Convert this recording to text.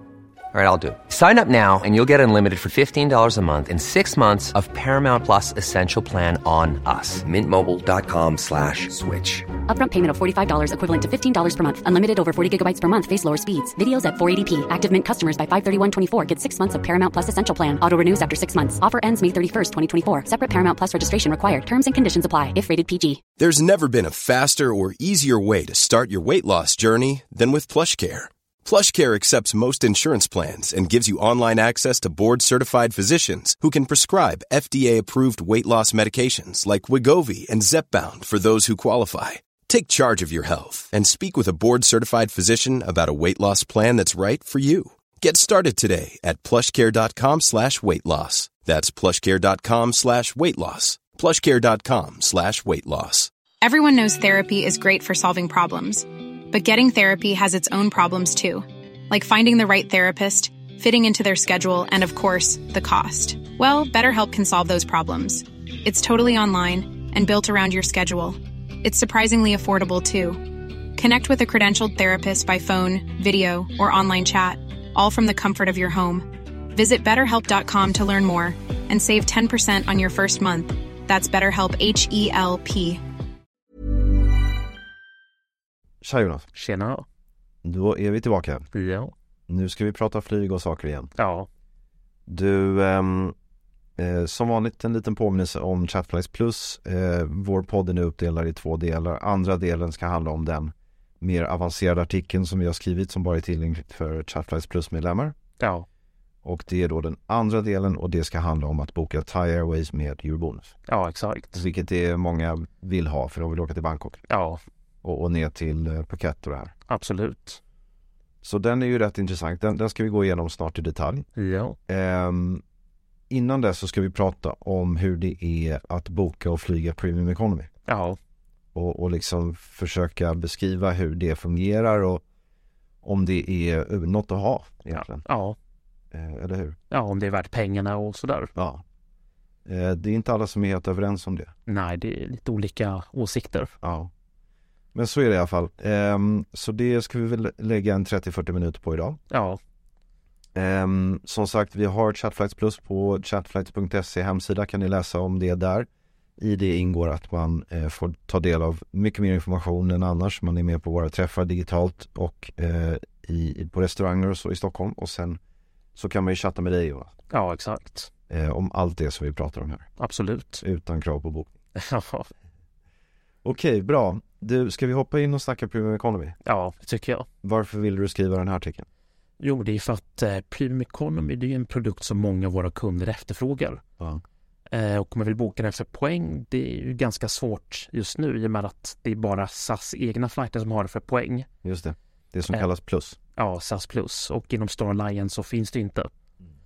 All right, I'll do it. Sign up now and you'll get unlimited for $15 a month in six months of Paramount Plus Essential Plan on us. Mintmobile.com slash switch. Upfront payment of $45 equivalent to $15 per month. Unlimited over 40 gigabytes per month. Face lower speeds. Videos at 480p. Active Mint customers by 531.24 get six months of Paramount Plus Essential Plan. Auto renews after six months. Offer ends May 31st, 2024. Separate Paramount Plus registration required. Terms and conditions apply if rated PG. There's never been a faster or easier way to start your weight loss journey than with PlushCare. PlushCare accepts most insurance plans and gives you online access to board-certified physicians who can prescribe FDA-approved weight loss medications like Wigovi and Zepbound for those who qualify. Take charge of your health and speak with a board-certified physician about a weight loss plan that's right for you. Get started today at plushcare.com slash weight loss. That's plushcare.com slash weight loss. plushcare.com slash weight loss. Everyone knows therapy is great for solving problems, but getting therapy has its own problems too, like finding the right therapist, fitting into their schedule, and of course, the cost. Well, BetterHelp can solve those problems. It's totally online and built around your schedule. It's surprisingly affordable too. Connect with a credentialed therapist by phone, video, or online chat, all from the comfort of your home. Visit betterhelp.com to learn more and save 10% on your first month. That's BetterHelp H E L P. Tja Jonas, Tjena. då är vi tillbaka. Ja. Nu ska vi prata flyg och saker igen. Ja. Du, ehm, eh, som vanligt en liten påminnelse om Chatflies Plus. Eh, vår podd är nu uppdelad i två delar. Andra delen ska handla om den mer avancerade artikeln som vi har skrivit som bara är tillgänglig för Chatflies Plus-medlemmar. Ja. Och det är då den andra delen och det ska handla om att boka Thai Airways med Eurobonus. Ja, exakt. Vilket det är många vill ha för de vill åka till Bangkok Ja, och, och ner till eh, Phuket och det här. absolut. Så den är ju rätt intressant. Den, den ska vi gå igenom snart i detalj. Ja. Ehm, innan det så ska vi prata om hur det är att boka och flyga Premium Economy. Ja. Och, och liksom försöka beskriva hur det fungerar och om det är något att ha Ja. egentligen. ja. Eh, eller hur? Ja, om det är värt pengarna och sådär. Ja. Eh, det är inte alla som är helt överens om det. Nej, det är lite olika åsikter. Ja. Men så är det i alla fall. Ehm, så det ska vi väl lägga en 30-40 minuter på idag. Ja. Ehm, som sagt, vi har Chatflights Plus på chatflights.se hemsida kan ni läsa om det där. I det ingår att man eh, får ta del av mycket mer information än annars. Man är med på våra träffar digitalt och eh, i, på restauranger och så i Stockholm. Och sen så kan man ju chatta med dig Jonas, Ja, exakt. eh, om allt det som vi pratar om här. Absolut. Utan krav på bok. Ja. Okej, bra. Du, ska vi hoppa in och snacka Premium Economy? Ja, det tycker jag. Varför ville du skriva den här artikeln? Jo, det är för att eh, Premium Economy det är ju en produkt som många av våra kunder efterfrågar. Ja. Eh, och om man vill boka den för poäng, det är ju ganska svårt just nu i och med att det är bara SAS egna flighter som har det för poäng. Just det, det som Eh. kallas plus. Ja, SAS Plus och inom Star Alliance så finns det inte. Mm.